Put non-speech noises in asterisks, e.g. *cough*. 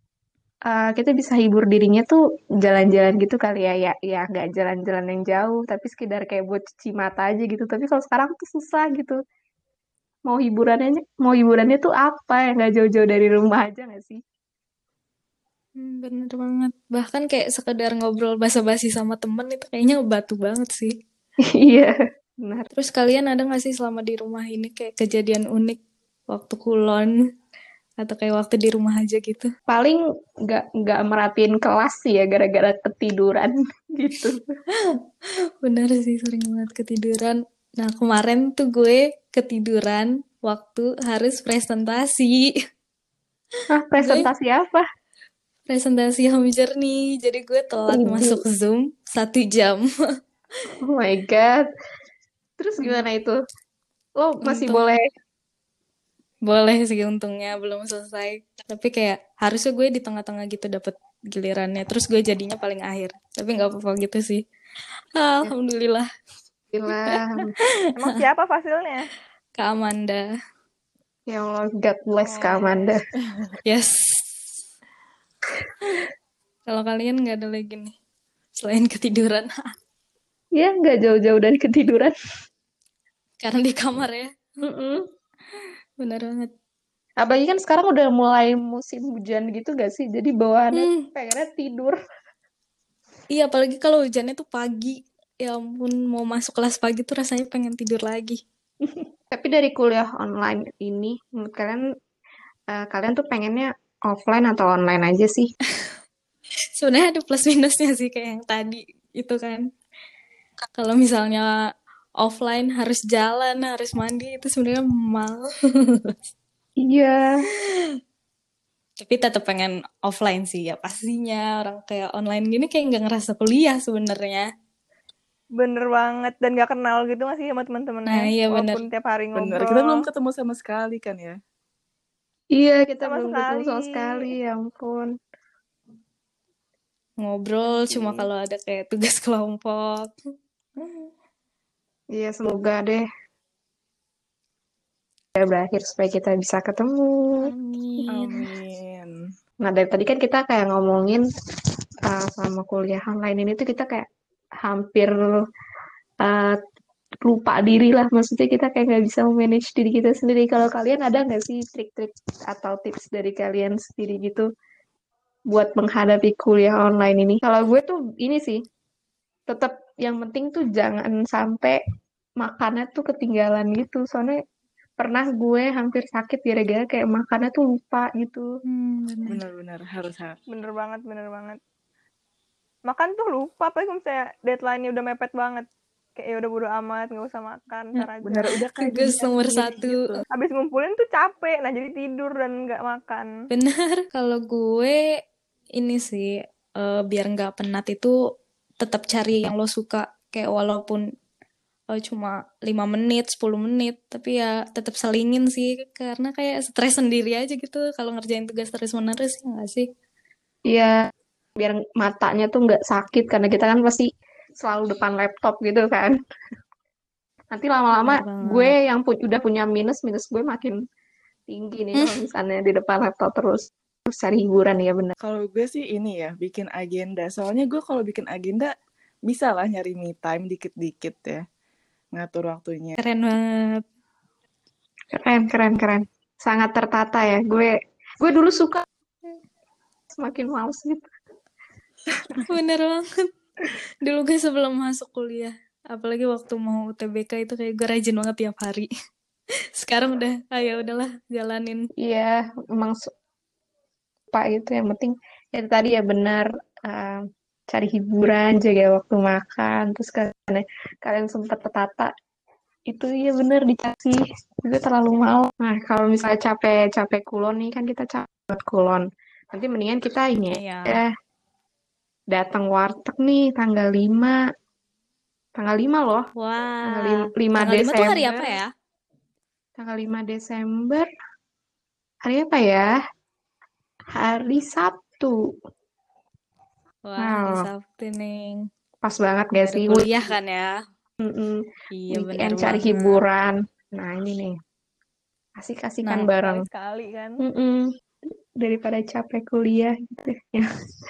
eh, kita bisa hibur dirinya tuh jalan-jalan gitu kali ya, ya, ya nggak jalan-jalan yang jauh, tapi sekedar kayak buat cuci mata aja gitu. Tapi kalau sekarang tuh susah gitu. Mau hiburannya, mau hiburannya tuh apa yang nggak jauh-jauh dari rumah aja nggak sih? Hmm, bener banget. Bahkan kayak sekedar ngobrol basa-basi sama temen itu kayaknya batu banget sih. *laughs* Iya, benar. Terus kalian ada nggak sih selama di rumah ini kayak kejadian unik waktu kulon atau kayak waktu di rumah aja gitu? Paling nggak nggak merhatiin kelas sih ya gara-gara ketiduran *laughs* gitu. Bener sih sering banget ketiduran. Nah kemarin tuh gue ketiduran waktu harus presentasi. Ah, presentasi apa? Presentasi Home Journey. Jadi gue telat Widih. masuk Zoom satu jam. Oh my God. Terus gimana itu? Lo masih Untung. boleh Boleh sih untungnya belum selesai. Tapi kayak harusnya gue di tengah-tengah gitu dapet gilirannya. Terus gue jadinya paling akhir. Tapi nggak apa-apa gitu sih. Alhamdulillah. bilang, Emang siapa fasilnya? Kak Amanda. ya Allah, God bless Kak Amanda. Yes. Kalau kalian nggak ada lagi nih. Selain ketiduran. Ya, nggak jauh-jauh dari ketiduran. Karena di kamar ya. Mm-mm. Bener banget. Apalagi kan sekarang udah mulai musim hujan gitu gak sih? Jadi bawaannya Hmm. pengennya tidur. Iya, apalagi kalau hujannya tuh pagi. Ya ampun, mau masuk kelas pagi tuh rasanya pengen tidur lagi. *laughs* Tapi dari kuliah online ini, menurut kalian, eh, kalian tuh pengennya offline atau online aja sih? *laughs* Sebenarnya ada plus minusnya sih kayak yang tadi itu kan. Kalau misalnya offline harus jalan, harus mandi itu sebenarnya mal. Iya. Tapi tetap pengen offline sih ya pastinya. Orang kayak online gini kayak nggak ngerasa kuliah sebenarnya. Bener banget dan gak kenal gitu gak sih sama teman-temannya? Nah, iya, bener. Walaupun tiap hari Bener. ngobrol. Kita belum ketemu sama sekali kan ya. Iya, kita Sama belum ketemu sama sekali. sekali, ya ampun. Ngobrol Iya. cuma kalau ada kayak tugas *laughs* kelompok. Iya, semoga deh ya berakhir supaya kita bisa ketemu. Amin. Amin. Nah, dari tadi kan kita kayak ngomongin uh, sama kuliah online ini tuh kita kayak hampir uh, lupa diri lah. Maksudnya kita kayak nggak bisa manage diri kita sendiri. Kalau kalian ada nggak sih trik-trik atau tips dari kalian sendiri gitu buat menghadapi kuliah online ini? Kalau gue tuh ini sih, tetap yang penting tuh jangan sampai makannya tuh ketinggalan gitu. Soalnya pernah gue hampir sakit gara-gara kayak makannya tuh lupa gitu. Hmm, bener. Benar-benar harus harus. Bener banget, bener banget. Makan tuh lupa, apalagi kalau misalnya deadline-nya udah mepet banget. Kayak ya udah bodo amat, nggak usah makan, ntar aja. Benar udah kayak Tugas diri nomor satu. gitu. Habis ngumpulin tuh capek, nah jadi tidur dan nggak makan. Bener. Kalau gue ini sih eh, biar nggak penat itu tetap cari yang lo suka. Kayak walaupun eh, cuma 5 menit, 10 menit, tapi ya tetap selingin sih karena kayak stres sendiri aja gitu kalau ngerjain tugas terus-menerus ya nggak sih? Iya, biar matanya tuh nggak sakit karena kita kan pasti selalu depan laptop gitu kan. Nanti lama-lama gue yang pu- udah punya minus, minus gue makin tinggi nih kalau misalnya di depan laptop terus. Terus cari hiburan ya bener. Kalau gue sih ini ya, bikin agenda. Soalnya gue kalau bikin agenda bisa lah nyari me time dikit-dikit ya. Ngatur waktunya. Keren banget. Keren, keren, keren. Sangat tertata ya. Gue gue dulu suka semakin males gitu. *laughs* Bener banget. Dulu gue sebelum masuk kuliah, apalagi waktu mau UTBK itu kayak gue rajin banget tiap hari. *laughs* Sekarang udah, ah ya udahlah jalanin. Iya, emang Pak itu yang penting ya tadi ya benar eh, cari hiburan, jaga waktu makan, terus kalian kalian sempat tertata itu ya benar dikasih juga terlalu mau. Nah, kalau misalnya capek-capek kulon nih kan kita capek buat kulon. Nanti mendingan kita ini ya datang warteg nih tanggal 5. Tanggal 5 loh. Wah, Tanggal lim- 5 tanggal 5 tuh hari Desember. apa ya? Tanggal 5 Desember. Hari apa ya? Hari Sabtu. Wah, Wow. Nih. Pas banget gak sih? kuliah kan ya? Mm-mm. Iya Weekend cari banget. hiburan. Nah, ini nih. Asik-asikan Nah, bareng. Sekali-sekali kan. Mm-mm. Daripada capek kuliah gitu ya.